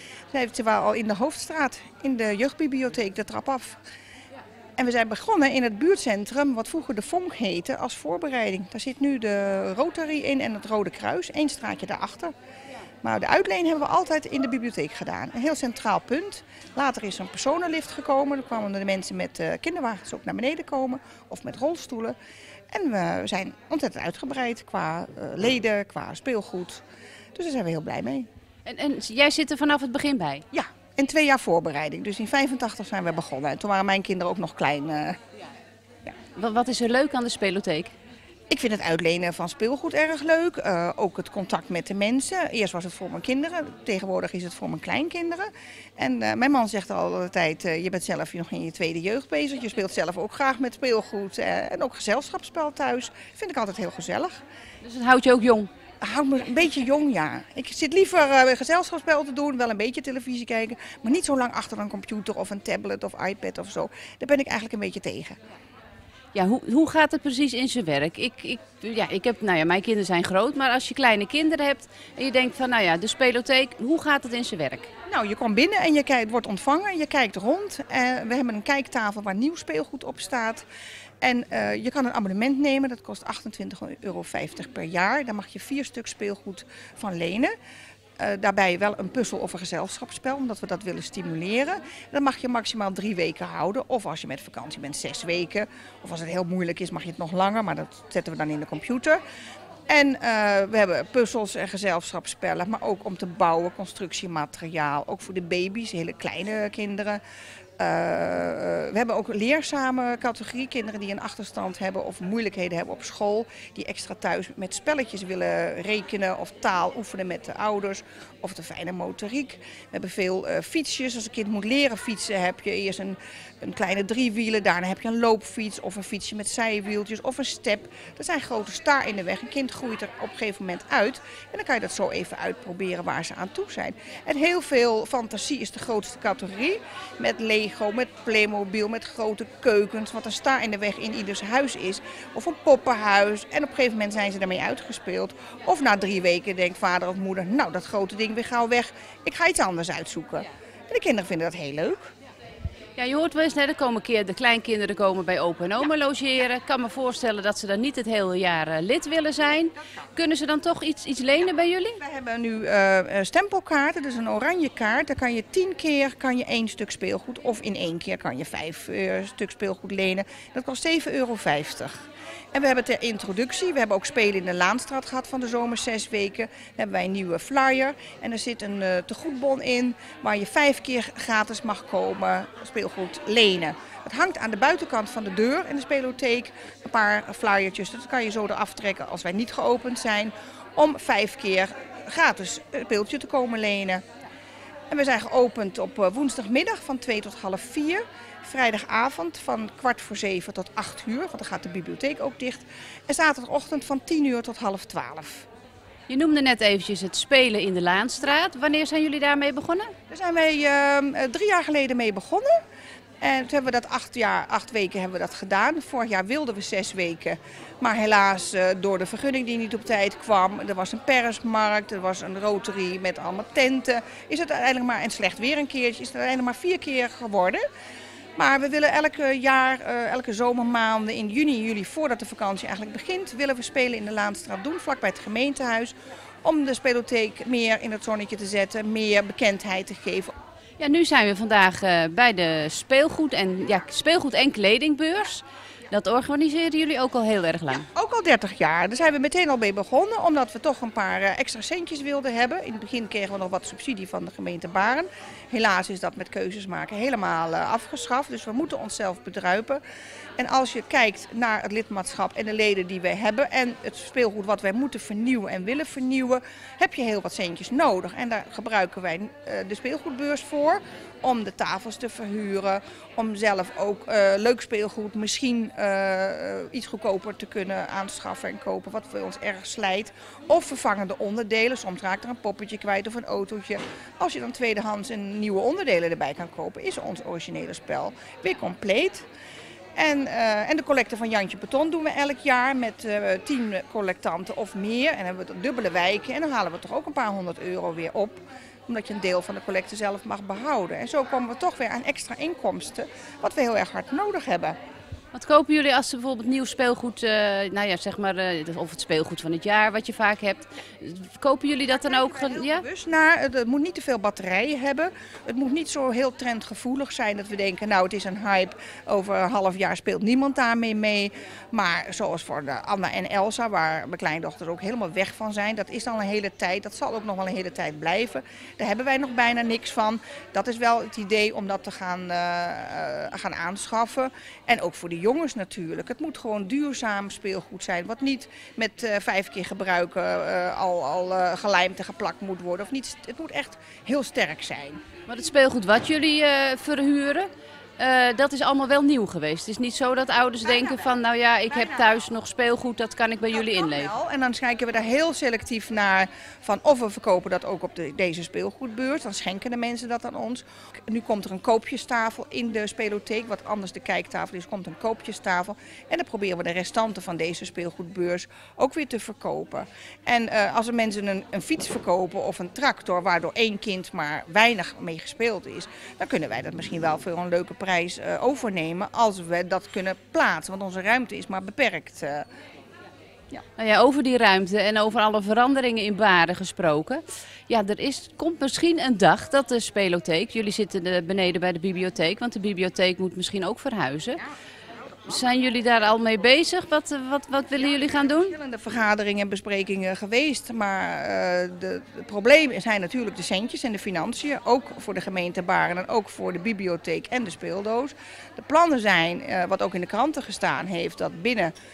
Zijn we al in de Hoofdstraat, in de jeugdbibliotheek, de trap af. En we zijn begonnen in het buurtcentrum, wat vroeger de Vonk heette, als voorbereiding. Daar zit nu de Rotary in en het Rode Kruis, één straatje daarachter. Maar de uitleen hebben we altijd in de bibliotheek gedaan. Een heel centraal punt. Later is er een personenlift gekomen. Dan kwamen de mensen met eh, kinderwagens ook naar beneden komen. Of met rolstoelen. En we zijn ontzettend uitgebreid qua eh, leden, qua speelgoed. Dus daar zijn we heel blij mee. En, en jij zit er vanaf het begin bij? Ja, en twee jaar voorbereiding. Dus in 85 zijn we begonnen. En toen waren mijn kinderen ook nog klein. eh. Wat, wat is er leuk aan de Spelotheek? Ik vind het uitlenen van speelgoed erg leuk. Eh, ook het contact met de mensen. Eerst was het voor mijn kinderen, tegenwoordig is het voor mijn kleinkinderen. En eh, mijn man zegt al de tijd, eh, je bent zelf nog in je tweede jeugd bezig. Je speelt zelf ook graag met speelgoed. en ook gezelschapsspel thuis. Vind ik altijd heel gezellig. Dus het houdt je ook jong. Houd me een beetje jong, ja. Ik zit liever gezelschapsspel te doen, wel een beetje televisie kijken. Maar niet zo lang achter een computer of een tablet of iPad of zo. Daar ben ik eigenlijk een beetje tegen. Ja, hoe, hoe gaat het precies in zijn werk? Ik, ik, ja, ik heb, nou ja, mijn kinderen zijn groot, maar als je kleine kinderen hebt en je denkt van, nou ja, de spelotheek, hoe gaat het in zijn werk? Nou, je komt binnen en je kijkt, wordt ontvangen, je kijkt rond. Eh, we hebben een kijktafel waar nieuw speelgoed op staat. En eh, je kan een abonnement nemen, dat kost 28,50 euro per jaar. Daar mag je vier stuk speelgoed van lenen. Eh, daarbij wel een puzzel of een gezelschapsspel, omdat we dat willen stimuleren. Dat mag je maximaal drie weken houden. Of als je met vakantie bent, zes weken. Of als het heel moeilijk is, mag je het nog langer, maar dat zetten we dan in de computer. En eh, we hebben puzzels en gezelschapsspellen, maar ook om te bouwen, constructiemateriaal. Ook voor de baby's, hele kleine kinderen. Eh, we hebben ook leerzame categorie kinderen die een achterstand hebben of moeilijkheden hebben op school. Die extra thuis met spelletjes willen rekenen of taal oefenen met de ouders of de fijne motoriek. We hebben veel eh, fietsjes. Als een kind moet leren fietsen heb je eerst een, een kleine driewielen. Daarna heb je een loopfiets of een fietsje met zijwieltjes of een step. Dat zijn grote staar in de weg. Een kind groeit er op een gegeven moment uit. En dan kan je dat zo even uitproberen waar ze aan toe zijn. En heel veel fantasie is de grootste categorie. Met Lego, met Playmobil, met grote keukens. Wat een staar in de weg in ieders huis is. Of een poppenhuis. En op een gegeven moment zijn ze daarmee uitgespeeld. Of na drie weken denkt vader of moeder, nou dat grote ding weer gauw weg. Ik ga iets anders uitzoeken. En de kinderen vinden dat heel leuk. Ja, je hoort wel eens, net, er keer de kleinkinderen komen bij opa en oma logeren. Ik kan me voorstellen dat ze dan niet het hele jaar eh, lid willen zijn. Kunnen ze dan toch iets, iets lenen bij jullie? We hebben nu eh, eh, stempelkaarten, dus een oranje kaart. Daar kan je tien keer kan je één stuk speelgoed of in één keer kan je vijf eh, stuk speelgoed lenen. Dat kost 7,50 euro. En we hebben ter introductie, we hebben ook spelen in de Laanstraat gehad van de zomer zes weken. Hebben wij een nieuwe flyer en er zit een eh tegoedbon in waar je vijf keer gratis mag komen speelgoed lenen. Het hangt aan de buitenkant van de deur in de spelotheek. Een paar flyertjes, dat kan je zo eraf trekken als wij niet geopend zijn. Om vijf keer gratis een speeltje te komen lenen. En we zijn geopend op eh, woensdagmiddag van 2 tot half 4. Vrijdagavond van kwart voor 7 tot 8 uur, want dan gaat de bibliotheek ook dicht. En zaterdagochtend van 10 uur tot half 12. Je noemde net eventjes het spelen in de Laanstraat. Wanneer zijn jullie daarmee begonnen? Daar zijn wij ehm, eh, drie jaar geleden mee begonnen. En toen hebben we dat acht, jaar, acht weken hebben we dat gedaan. Vorig jaar wilden we zes weken. Maar helaas eh, door de vergunning die niet op tijd kwam. Er was een persmarkt, er was een rotary met allemaal tenten. Is het uiteindelijk maar, en slecht weer een keertje, is het uiteindelijk maar vier keer geworden. Maar we willen elke jaar, eh, elke zomermaanden in juni juli, voordat de vakantie eigenlijk begint, willen we spelen in de Laanstraat doen, vlakbij het gemeentehuis. Om de spelotheek meer in het zonnetje te zetten, meer bekendheid te geven. Ja, nu zijn we vandaag eh, bij de speelgoed en, ja, speelgoed en kledingbeurs. Dat organiseren jullie ook al heel erg lang. Ook al 30 jaar. Daar zijn we meteen al mee begonnen, omdat we toch een paar eh, extra centjes wilden hebben. In het begin kregen we nog wat subsidie van de gemeente Baren. Helaas is dat met keuzes maken helemaal eh, afgeschaft, dus we moeten onszelf bedruipen. En als je kijkt naar het lidmaatschap en de leden die wij hebben en het speelgoed wat wij moeten vernieuwen en willen vernieuwen, heb je heel wat centjes nodig. En daar gebruiken wij eh, de speelgoedbeurs voor om de tafels te verhuren, om zelf ook leuk speelgoed misschien iets goedkoper te kunnen aanschaffen en kopen wat voor ons erg slijt. Of vervangende onderdelen. Soms raakt er een poppetje kwijt of een autootje. Als je dan tweedehands een nieuwe onderdelen erbij kan kopen, is ons originele spel weer compleet. En, uh, en de collecte van Jantje Beton doen we elk jaar met uh, tien collectanten of meer. En dan hebben we dubbele wijken en dan halen we toch ook een paar honderd euro weer op omdat je een deel van de collecte zelf mag behouden. En zo komen we toch weer aan extra inkomsten, wat we heel erg hard nodig hebben. Wat kopen jullie als ze bijvoorbeeld nieuw speelgoed, uh, nou ja, zeg maar, uh, of het speelgoed van het jaar wat je vaak hebt. Kopen jullie dat dan ook? Ja? Naar, het moet niet te veel batterijen hebben. Het moet niet zo heel trendgevoelig zijn dat we denken, nou het is een hype, over een half jaar speelt niemand daarmee mee. Maar zoals voor de Anna en Elsa, waar mijn kleindochter ook helemaal weg van zijn, dat is al een hele tijd, dat zal ook nog wel een hele tijd blijven. Daar hebben wij nog bijna niks van. Dat is wel het idee om dat te gaan, uh, gaan aanschaffen. En ook voor de jongens natuurlijk. Het moet gewoon duurzaam speelgoed zijn. Wat niet met uh, vijf keer gebruiken uh, al, al uh, gelijmd en geplakt moet worden. Of niet, het moet echt heel sterk zijn. Maar het speelgoed wat jullie verhuren, uh, dat is allemaal wel nieuw geweest. Het is niet zo dat ouders denken van, nou ja, ik heb thuis nog speelgoed, dat kan ik bij jullie inleveren. En dan kijken we daar heel selectief naar van of we verkopen dat ook op de, deze speelgoedbeurs. Dan schenken de mensen dat aan ons. Nu komt er een koopjestafel in de spelotheek, wat anders de kijktafel is, komt een koopjestafel. En dan proberen we de restanten van deze speelgoedbeurs ook weer te verkopen. En uh, als er mensen een, een fiets verkopen of een tractor, waardoor één kind maar weinig mee gespeeld is, dan kunnen wij dat misschien wel voor een leuke prijs prijs uh, overnemen als we dat kunnen plaatsen. Want onze ruimte is maar beperkt. Ja. Nou ja, over die ruimte en over alle veranderingen in Baren gesproken. Ja, er is, komt misschien een dag dat de spelotheek, jullie zitten beneden bij de bibliotheek, want de bibliotheek moet misschien ook verhuizen. Ja. Zijn jullie daar al mee bezig? Wat, wat, wat willen jullie gaan doen? Er zijn verschillende vergaderingen en besprekingen geweest. Maar uh, de, het probleem zijn natuurlijk de centjes en de financiën. Ook voor de gemeente Baren en ook voor de bibliotheek en de speeldoos. De plannen zijn, uh, wat ook in de kranten gestaan heeft, dat binnen